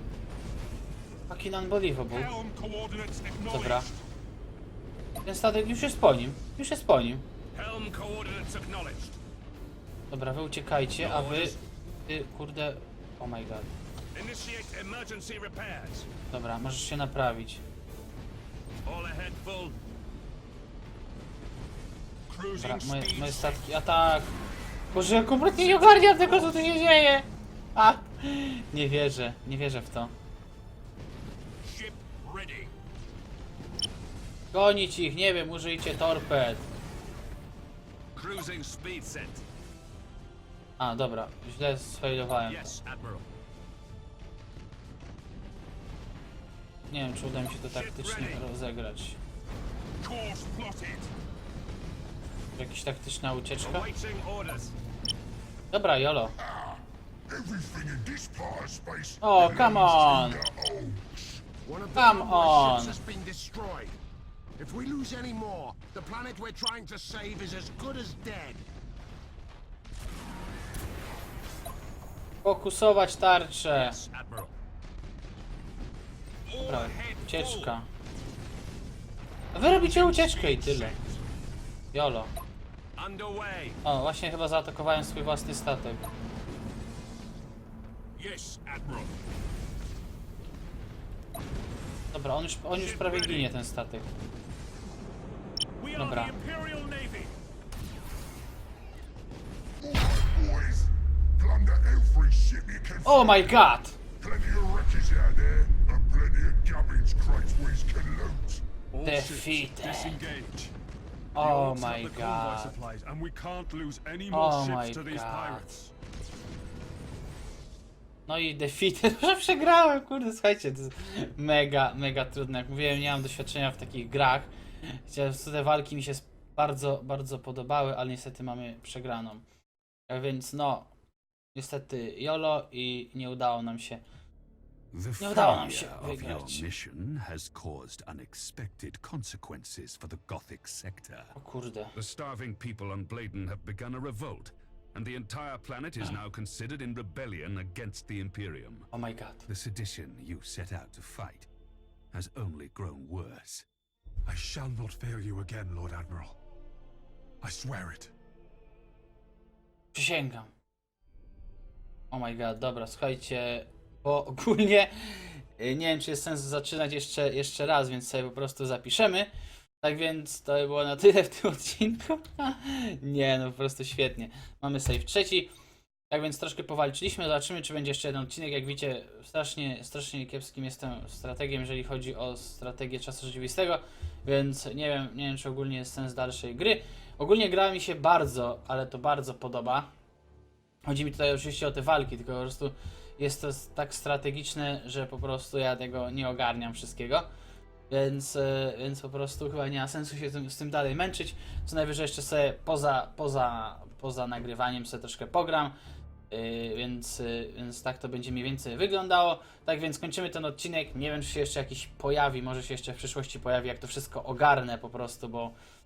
Fucking unbelievable. Dobra. Ten statek już jest po nim. Już jest po nim. Dobra, wy uciekajcie, a wy... Ty, kurde... Oh my god. Dobra, możesz się naprawić. Dobra, moje, moje statki, atak! Boże, ja kompletnie nie ogarniam tego, co tu się dzieje! A! Nie wierzę, nie wierzę w to. Gonić ich, nie wiem, użyjcie torped. Cruising speed set. A, dobra, źle. Yes, Admiral. Nie wiem, czy uda mi się to taktycznie rozegrać. Course plotted. Jakaś taktyczna ucieczka? Awaiting orders. Dobra, jolo. Everything in this part of space. Oh, come on. One of the Come on. ships has been destroyed. If we lose any more, the planet we're trying to save is as good as dead. Fokusować tarczę. Dobra, ucieczka. A wy robicie ucieczkę i tyle. Jolo. O, właśnie chyba zaatakowałem swój własny statek. Dobra, on już, on już prawie ginie, ten statek. Can Oh my god! Defeated. Oh my god. and we can't lose any more Oh my ships to these god. pirates. No i defeated, że przegrałem, kurde, słuchajcie, to jest mega, mega trudne. Jak mówiłem, nie mam doświadczenia w takich grach. Chociaż te walki mi się bardzo, bardzo podobały, ale niestety mamy przegraną. A więc no, niestety YOLO i nie udało nam się. The Nie udało nam się failure of your wygrać. mission has caused unexpected consequences for the Gothic sector. O kurde. The starving people on Bladen have begun a revolt, and the entire planet is now considered in rebellion against the Imperium. Oh my god. The sedition you set out to fight has only grown worse. I shall not fail you again, Lord Admiral. I swear it. Przysięgam. Oh my god, dobra, słuchajcie, bo ogólnie y, nie wiem, czy jest sens zaczynać jeszcze, jeszcze raz, więc sobie po prostu zapiszemy. Tak więc to by było na tyle w tym odcinku. nie, no po prostu świetnie. Mamy save trzeci. Tak więc troszkę powalczyliśmy, zobaczymy, czy będzie jeszcze jeden odcinek. Jak widzicie, strasznie, strasznie kiepskim jestem strategiem, jeżeli chodzi o strategię czasu rzeczywistego, więc nie wiem, nie wiem, czy ogólnie jest sens dalszej gry. Ogólnie gra mi się bardzo, ale to bardzo podoba. Chodzi mi tutaj oczywiście o te walki, tylko po prostu jest to tak strategiczne, że po prostu ja tego nie ogarniam wszystkiego. Więc, e, więc po prostu chyba nie ma sensu się z tym dalej męczyć. Co najwyżej jeszcze sobie poza, poza, poza nagrywaniem sobie troszkę pogram. Yy, więc, yy, więc tak to będzie mniej więcej wyglądało. Tak więc kończymy ten odcinek. Nie wiem, czy się jeszcze jakiś pojawi, może się jeszcze w przyszłości pojawi, jak to wszystko ogarnę po prostu, bo,